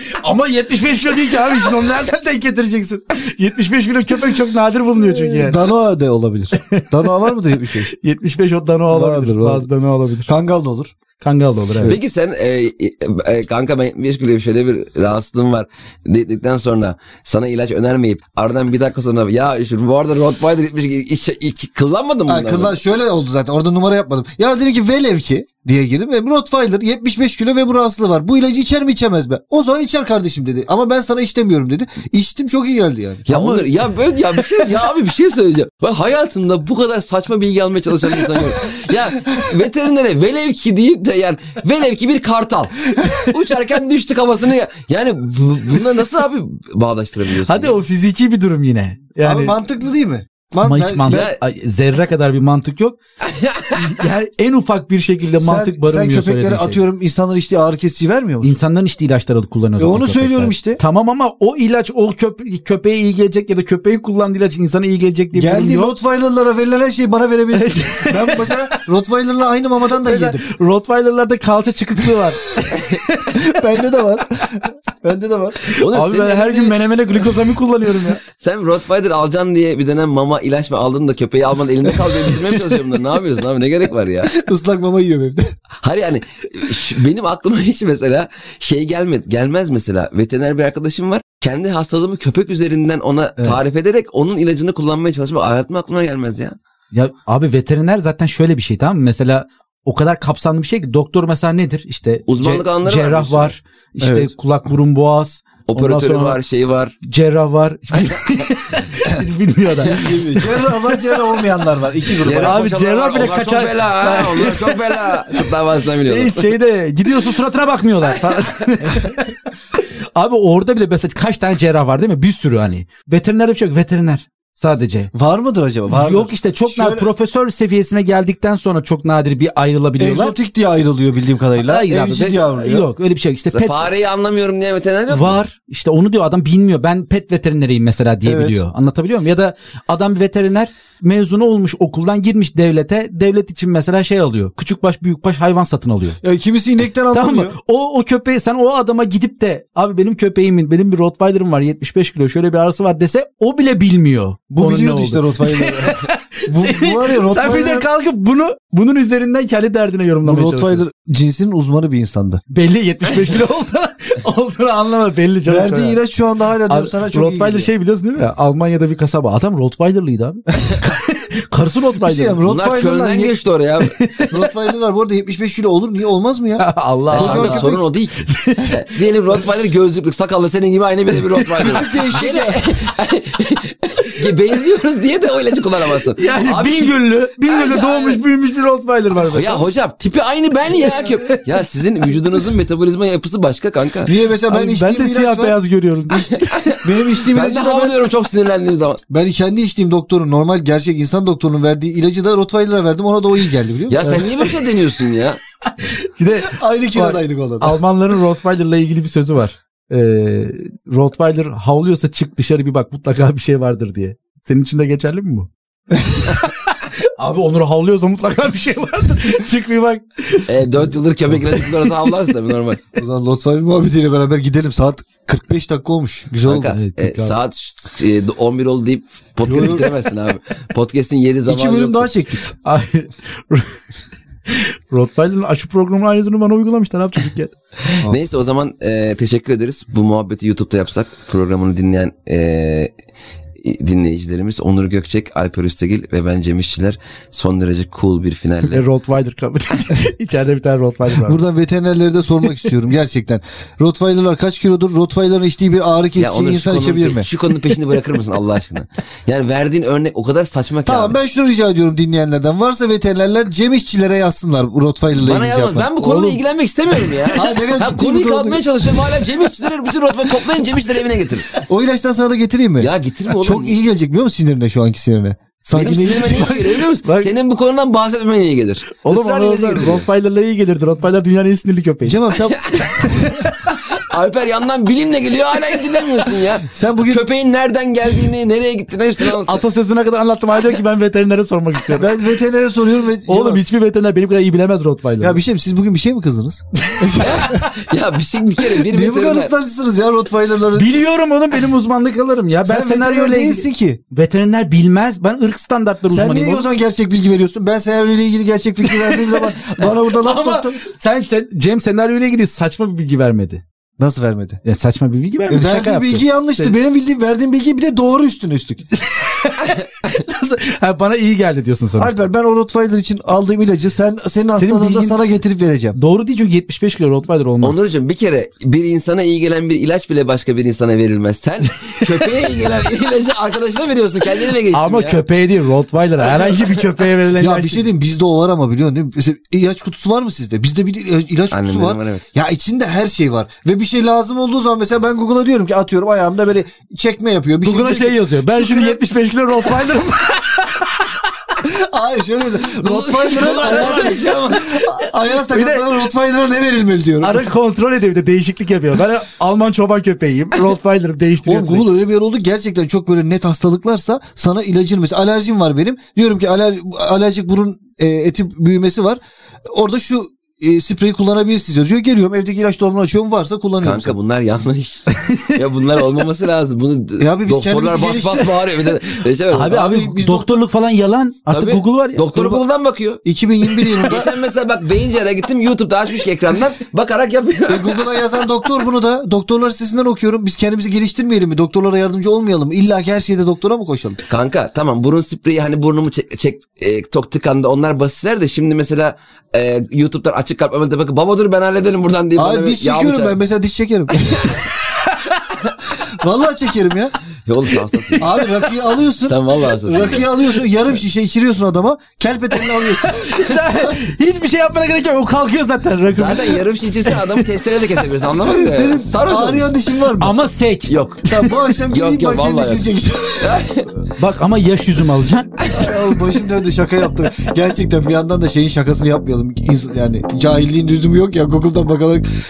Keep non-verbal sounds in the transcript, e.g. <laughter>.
Ama 75 kilo değil ki abi. Şimdi onu nereden denk getireceksin? 75 kilo köpek çok nadir bulunuyor çünkü yani. Danoa da olabilir. Danoa var mıdır 75? 75 o dana Vardır, olabilir. vardır. Bazı dana olabilir. Kangal da olur. Kangal da olur evet. Peki sen e, e, e, kanka ben bir kilo şöyle bir rahatsızlığım var dedikten sonra sana ilaç önermeyip ardından bir dakika sonra ya şu, bu arada Rottweiler gitmiş iç, iç, kullanmadın mı Ha, bunları? kızlar şöyle oldu zaten orada numara yapmadım. Ya dedim ki velev ki diye girdim. E, Rottweiler 75 kilo ve bu rahatsızlığı var. Bu ilacı içer mi içemez mi? O zaman içer kardeşim dedi. Ama ben sana içtemiyorum dedi. İçtim çok iyi geldi yani. Ya Onur ya böyle ya bir şey ya abi bir şey söyleyeceğim. Ben hayatımda bu kadar saçma bilgi almaya çalışan bir insan yok. Ya veterinere velev ki deyip de yani velev ki bir kartal. Uçarken düştü kafasını ya. Yani bu, bununla nasıl abi bağdaştırabiliyorsun? Hadi o fiziki bir durum yine. Ama Yani mantıklı değil mi? Man- ama hiç ben- mantık, ben- Ay, zerre kadar bir mantık <laughs> yok. yani en ufak bir şekilde ben- mantık sen, sen barınmıyor köpeklere söylediğin şey. atıyorum insanlar işte ağrı kesici vermiyor musun? İnsanların işte ilaçları E kullanıyor. zaten onu köpekler. söylüyorum işte. Tamam ama o ilaç o köp- köpeğe iyi gelecek ya da köpeği kullandığı ilaç insana iyi gelecek diye bir durum Geldi yok. Rottweiler'lara verilen her şeyi bana verebilirsin. <laughs> ben mesela Rottweiler'la aynı mamadan da yedim. Rottweiler'larda kalça çıkıklığı var. <laughs> Bende de var. Bende de var. Onur, Abi senin ben her elinde gün bir- menemene glikozamin kullanıyorum <laughs> ya. Sen Rottweiler alacaksın diye bir dönem mama ilaç mı aldın da köpeği alman elinde kaldı diye bitirmeye mi çalışıyorsun bunları? Ne yapıyorsun abi ne gerek var ya? Islak mama yiyorum evde. Hayır yani ş- benim aklıma hiç mesela şey gelmedi. Gelmez mesela veteriner bir arkadaşım var. Kendi hastalığımı köpek üzerinden ona Evet. tarif ederek onun ilacını kullanmaya çalışmak hayatım aklıma gelmez ya. Ya abi veteriner zaten şöyle bir şey tamam mı? Mesela o kadar kapsamlı bir şey ki doktor mesela nedir? İşte Uzmanlık ce- alanları var cerrah var. diyorsun. işte Evet. kulak burun boğaz. Operatörü Ondan sonra- var, şeyi var. <laughs> <laughs> Cerrah var. Bilmiyor da. cerrah var cerrah olmayanlar var. İki grup var. Cerrah Abi koşanlar cerrah var. bile Onlar kaçar- çok bela ha. Onlar çok bela. Tıp davasına E, biliyorlar. şeyde gidiyorsun suratına bakmıyorlar. <laughs> falan. Abi orada bile mesela kaç tane cerrah var değil mi? Bir sürü hani. Veterinerde bir şey yok. Veteriner. Sadece. Var mıdır acaba? Vardır. Yok işte çok nadir Şöyle- profesör seviyesine geldikten sonra çok nadir bir ayrılabiliyorlar. Egzotik diye ayrılıyor bildiğim kadarıyla. Hayır abi, Evcil be- yavruyor. Yok öyle bir şey yok. İşte Mesela pet fareyi anlamıyorum diye veteriner yok mu? var. İşte onu diyor adam bilmiyor. Ben pet veterineriyim mesela diyebiliyor. Anlatabiliyor muyum? Ya da adam bir veteriner mezunu olmuş okuldan girmiş devlete. Devlet için mesela şey alıyor. Küçük baş büyük baş hayvan satın alıyor. Ya kimisi inekten Tamam anlamıyor. mı? O o köpeği sen o adama gidip de abi benim köpeğimin benim bir Rottweiler'ım var 75 kilo şöyle bir arası var dese o bile bilmiyor. Bu onun ne biliyordu olduğunu. işte Rottweiler'ı. <laughs> bu, bu var ya Sen bir de Rottweiler, kalkıp bunu bunun üzerinden kendi derdine bu yorumlamaya çalışıyorsun. Rottweiler cinsinin uzmanı bir insandı. Belli 75 kilo <laughs> oldu. olduğunu anlama belli canım. Verdiği ilaç şu anda hala diyorum Abi, sana çok iyi Rottweiler geliyor. şey biliyorsun değil mi? Almanya'da bir kasaba. Adam Rottweiler'lıydı abi. <laughs> Karısı Bir şey Rottweiler. diyeyim, Bunlar Rottweiler'lar Köln'den ye- geçti oraya abi. şey- Rottweiler'lar bu arada 75 kilo olur niye olmaz mı ya? <laughs> Allah Tamam Kocaman da köpek. Allah. sorun o değil. <laughs> Diyelim Rottweiler gözlüklü sakallı senin gibi aynı biri bir Rottweiler. Küçük bir eşek ya. Gene- <laughs> Benziyoruz diye de o ilacı kullanamazsın. Yani Abi, Bingöllü, Bingöl'de Aynen, doğmuş aynen. büyümüş bir Rottweiler var. Ya hocam tipi aynı ben ya. Köp- ya sizin vücudunuzun metabolizma yapısı başka kanka. Niye mesela ben Abi içtiğim de ilaç siyah var. <laughs> beyaz görüyorum. Benim içtiğim Ben de ilacı da ben, havlıyorum çok sinirlendiğim zaman. ben kendi içtiğim doktorun normal gerçek insan doktorunun verdiği ilacı da Rottweiler'a verdim ona da o iyi geldi biliyor musun? Ya sen niye böyle deniyorsun ya? bir de Aynı kiradaydık ona da. <laughs> Almanların Rottweiler'la ilgili bir sözü var. Ee, Rottweiler havlıyorsa çık dışarı bir bak mutlaka bir şey vardır diye. Senin için de geçerli mi <laughs> bu? Abi Onur havlıyorsa mutlaka bir şey vardır. <laughs> çık bir bak. E, 4 yıldır köpek ilacı kullanırsa havlarsın tabii normal. O zaman Rottweiler muhabbetiyle beraber gidelim saat 45 dakika olmuş. Güzel oldu. Kanka Evet, e, abi. saat e, 11 oldu deyip Yo, podcast yo. bitiremezsin abi. Podcast'in yeri zamanı İki bölüm yoktur. daha çektik. Ay, <laughs> Rottweiler'ın aşı programının aynısını bana uygulamışlar abi <laughs> çocukken. Neyse o zaman e, teşekkür ederiz. Bu muhabbeti YouTube'da yapsak programını dinleyen e, dinleyicilerimiz Onur Gökçek, Alper Üstegil ve ben Cem İşçiler son derece cool bir Ve şey finalle. E, Rottweiler kabul <laughs> İçeride bir tane Rottweiler var. Buradan veterinerlere de sormak <laughs> istiyorum gerçekten. Rottweiler'lar kaç kilodur? Rottweiler'ın içtiği bir ağrı kesici Onur, şu insan konunun içebilir pe- mi? Şu konunun peşini bırakır mısın Allah aşkına? Yani verdiğin örnek o kadar saçma ki. Tamam abi. ben şunu rica ediyorum dinleyenlerden. Varsa veterinerler Cem işçilere yazsınlar Rottweiler'la Bana ilgili şey yazma. cevaplar. Ben bu konuyla ilgilenmek istemiyorum ya. <laughs> Hayır, evet, ben ciddi konuyu bir konu. kapatmaya çalışıyorum. Hala Cem İşçileri bütün rotbayı toplayın Cem İşçileri evine getirin. O ilaçtan sana da getireyim mi? Ya getirme oğlum. Çok iyi gelecek biliyor musun sinirine şu anki sinirine? Benim Sanki ne- <laughs> sinirime ne iyi gelir biliyor musun? Bak- Senin bu konudan bahsetmen iyi gelir. Oğlum Israr ona o ilacı zaman getiriyor. Rottweiler'la iyi gelirdi. Rottweiler dünyanın en sinirli köpeği. Cem abi <laughs> sen, Alper yandan bilimle geliyor hala dinlemiyorsun ya. sen bugün Köpeğin nereden geldiğini, nereye gittiğini hepsini anlat. Atasözüne kadar anlattım. Hala diyor ki ben veterinere sormak <laughs> istiyorum. ben veterinere soruyorum ve Oğlum Cem- hiçbir veteriner benim kadar iyi bilemez Rottweiler'ı. ya bir şey mi? Siz bugün bir şey mi <laughs> kızdınız? ya bir şey bir kere bir Niye bu kadar veteriner. ısrarcısınız ya Rottweiler'ları? Biliyorum onu benim uzmanlık alırım ya. Ben Sen senaryo veteriner değilsin ki. Veteriner bilmez. Ben ırk standartları Sen uzmanıyım. niye o oğlum. zaman gerçek bilgi veriyorsun? Ben senaryoyla ilgili gerçek bilgi verdiğim <laughs> zaman bana burada laf Ama soktun. sen, sen Cem senaryoyla ilgili saçma bir bilgi vermedi. Nasıl vermedi? Ya saçma bir bilgi E, vermedi. Şaka verdiği yaptı. Şey- bilgi yanlıştı. Sen- Benim bildiğim verdiğim bilgi bir de doğru üstüne üstlük. ha, bana iyi geldi diyorsun sana. Alper ben o Rottweiler için aldığım ilacı sen senin hastalığında bilgin- sana getirip vereceğim. Doğru değil çünkü 75 kilo Rottweiler olmaz. Onurcuğum bir kere bir insana iyi gelen bir ilaç bile başka bir insana verilmez. Sen köpeğe iyi gelen ilacı arkadaşına veriyorsun. Kendine mi geçtin Ama ya? köpeğe değil Rottweiler'a. Herhangi bir köpeğe Ya verilen ilaç bir şey değil. diyeyim bizde o var ama biliyorsun değil mi? Mesela ilaç kutusu var mı sizde? Bizde bir ila- ilaç kutusu Annemlerin var. var, evet. Ya içinde her şey var. Ve bir şey lazım olduğu zaman mesela ben Google'a diyorum ki atıyorum ayağımda böyle çekme yapıyor. Bir Google'a şey şey... yazıyor. Ben şimdi 75 kilo Rottweiler'ım. <laughs> Hayır şöyle yazıyor. Rottweiler'ın <laughs> Rottweiler'ın ayağı- ayağı- ayağı- ayağı sakatlanan Rottweiler'a ne verilmeli diyorum. Ara kontrol ediyor bir de değişiklik yapıyor. Ben Alman çoban köpeğiyim. Rottweiler'ım değiştiriyor. Oğlum Google öyle bir yer oldu ki gerçekten çok böyle net hastalıklarsa sana ilacın mesela alerjim var benim. Diyorum ki aler, alerjik burun e, eti büyümesi var. Orada şu e, spreyi kullanabilirsiniz yazıyor. Geliyorum evdeki ilaç dolabını açıyorum varsa kullanıyorum. Kanka bunlar yanlış. ya bunlar olmaması lazım. <laughs> Bunu Ya abi biz doktorlar bas kendimizi bas bağırıyor. Bir de reçel veriyor. Abi abi, Abi biz doktorluk falan yalan. Artık Tabii. Google var ya. Doktor Kurban- Google'dan bakıyor. 2021 <laughs> yılında Geçen mesela bak Beyincer'e gittim YouTube'da açmış ki ekrandan bakarak yapıyor. e, Google'a yazan doktor bunu da doktorlar sitesinden okuyorum. Biz kendimizi geliştirmeyelim mi? Doktorlara yardımcı olmayalım mı? İlla ki her şeyde doktora mı koşalım? Kanka tamam burun spreyi hani burnumu çek, çek e, tok tıkandı onlar basitler de şimdi mesela e, YouTube'dan açık kalp Ömer'de bakın baba dur ben hallederim buradan diye. bana Ay bir diş yağ <laughs> çekiyorum bıçağı- ben mesela diş çekerim. Vallahi çekerim ya. Ya oğlum sen hastasın. <laughs> Abi rakıyı alıyorsun. sen vallahi hastasın. Rakıyı alıyorsun yarım şişe içiriyorsun adama. Kelpetenini <laughs> alıyorsun. Hiçbir şey yapmana gerek yok. O kalkıyor zaten rakı. Zaten yarım şişe içirsen adamı testere de kesebilirsin anlamadın mı? Senin Sarhoş olur. ağrıyan dişin var mı? Ama sek. Yok. Tamam bu akşam geleyim Yok, yok, bak senin vallahi. dişini <laughs> çekeceğim. Bak ama yaş yüzüm alacaksın. Ya başım döndü şaka yaptım. Gerçekten bir yandan da şeyin şakasını yapmayalım. İns- Yani cahilliğin düzümü yok ya Google'dan bakarak.